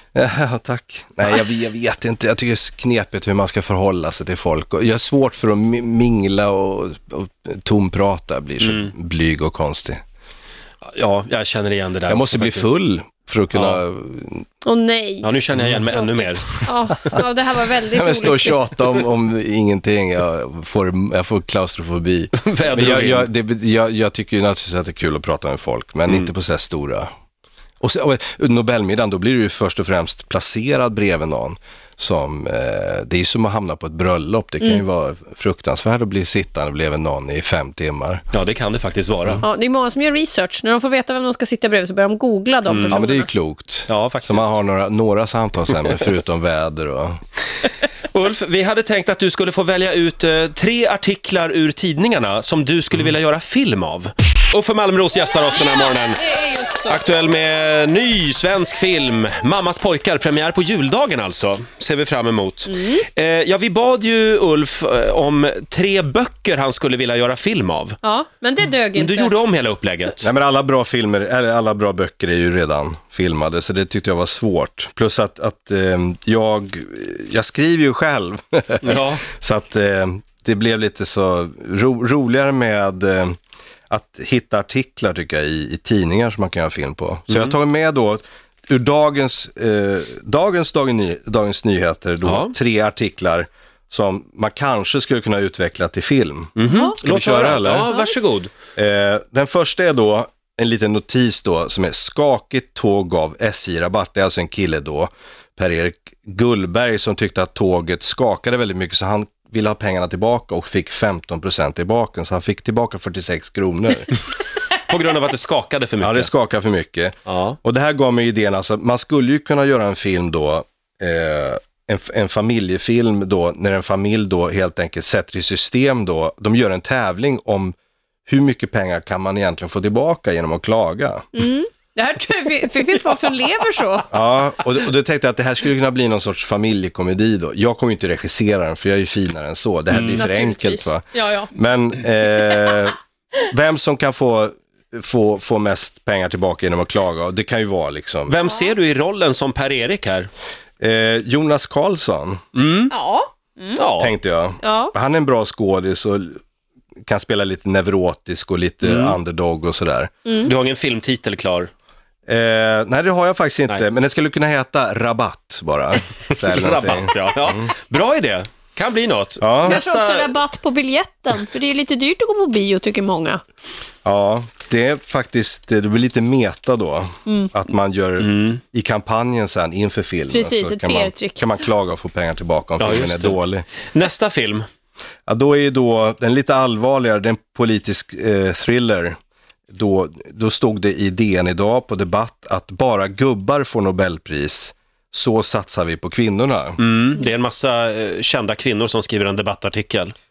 ja tack. Nej, jag, jag vet inte. Jag tycker det är knepigt hur man ska förhålla sig till folk. Och Jag har svårt för att mi- mingla och, och tomprata. Jag blir så blyg och konstig. Ja, jag känner igen det där. Jag måste bli faktiskt. full för att kunna Åh nej. Ja, nu känner jag igen Mm, mig ännu mer. Ja, ja, det här var väldigt ja, men stå och olyckligt. tjata om, om ingenting. Jag får, jag får klaustrofobi. Väder Men och jag, vind. jag, det, jag, jag tycker ju naturligtvis att det är kul att prata med folk, men inte på så här stora. Och, så, och Nobelmiddagen, då blir du ju först och främst placerad bredvid någon som, eh, det är ju som att hamna på ett bröllop, det kan ju vara fruktansvärt att bli sittande bredvid någon i fem timmar. Ja, det kan det faktiskt vara. Mm. Ja, det är många som gör research. När de får veta vem de ska sitta bredvid så börjar de googla de Mm. personerna. Ja men det är ju klokt. Ja, faktiskt. Så man har några, några samtalsämnen förutom väder och... Ulf, vi hade tänkt att du skulle få välja ut eh, tre artiklar ur tidningarna som du Mm. skulle vilja göra film av. Uffe Malmros gästar oss den här morgonen. Det är just så. Aktuell med ny svensk film, Mammas pojkar, premiär på juldagen alltså, ser vi fram emot. Mm. Eh, ja, vi bad ju Ulf eh, om tre böcker han skulle vilja göra film av. Ja, men det dög Mm. Men inte. du gjorde om hela upplägget. Nej men alla bra filmer, eller alla bra böcker är ju redan filmade, så det tyckte jag var svårt. Plus att, att eh, jag, jag skriver ju själv. Ja. Så att eh, det blev lite så ro, roligare med eh, att hitta artiklar tycker jag i, i tidningar som man kan göra film på. Så Mm. jag har tagit med då ur dagens, eh, dagens Dagen Ny, Dagens Nyheter då Ja. tre artiklar som man kanske skulle kunna utveckla till film. Ska vi Mhm. Låt köra höra. eller? Ja, varsågod. Eh, den första är då en liten notis då som är skakigt tåg gav SJ-rabatt. Det är alltså en kille då, Per-Erik Gullberg, som tyckte att tåget skakade väldigt mycket så han ville ha pengarna tillbaka och fick 15% tillbaka. Så han fick tillbaka 46 kronor. På grund av att det skakade för mycket. Ja, det skakar för mycket. Ja. Och det här gav mig idén, alltså, man skulle ju kunna göra en film då, eh, en, en familjefilm då, när en familj då helt enkelt sätter i system då, de gör en tävling om hur mycket pengar kan man egentligen få tillbaka genom att klaga? Det, här, tror jag- det finns folk som lever så. Ja, och, och då tänkte jag att det här skulle kunna bli någon sorts familjekomedi då. Jag kommer ju inte regissera den, för jag är ju finare än så. Det här blir för enkelt Naturligtvis. va? Ja, ja. Men eh, vem som kan få, få, få mest pengar tillbaka genom att klaga, och det kan ju vara liksom Vem ser du i rollen som Per-Erik här? Eh, Jonas Karlsson Mm. Ja. Ja. tänkte jag. Ja. Han är en bra skådis och kan spela lite neurotisk och lite Mm. underdog och sådär. Mm. Du har ingen filmtitel klar. Eh, nej, det har jag faktiskt inte, Nej. men det skulle kunna heta Rabatt bara. Så här eller någonting. Mm. Rabatt, ja. ja. Bra idé. Kan bli något. Ja. Jag tror också Nästa... rabatt på biljetten, för det är lite dyrt att gå på bio tycker många. Ja, det är faktiskt, det blir lite meta då. Mm. Att man gör Mm. i kampanjen sen inför filmen. Precis, så ett kan man, PR-trick. kan man klaga och få pengar tillbaka om Ja, filmen just är det. dålig. Nästa film. Ja, då är ju då den lite allvarligare, den politisk eh, thriller. Då, då stod det i DN idag på debatt att bara gubbar får Nobelpris, så satsar vi på kvinnorna. Mm. Det är en massa eh, kända kvinnor som skriver en debattartikel.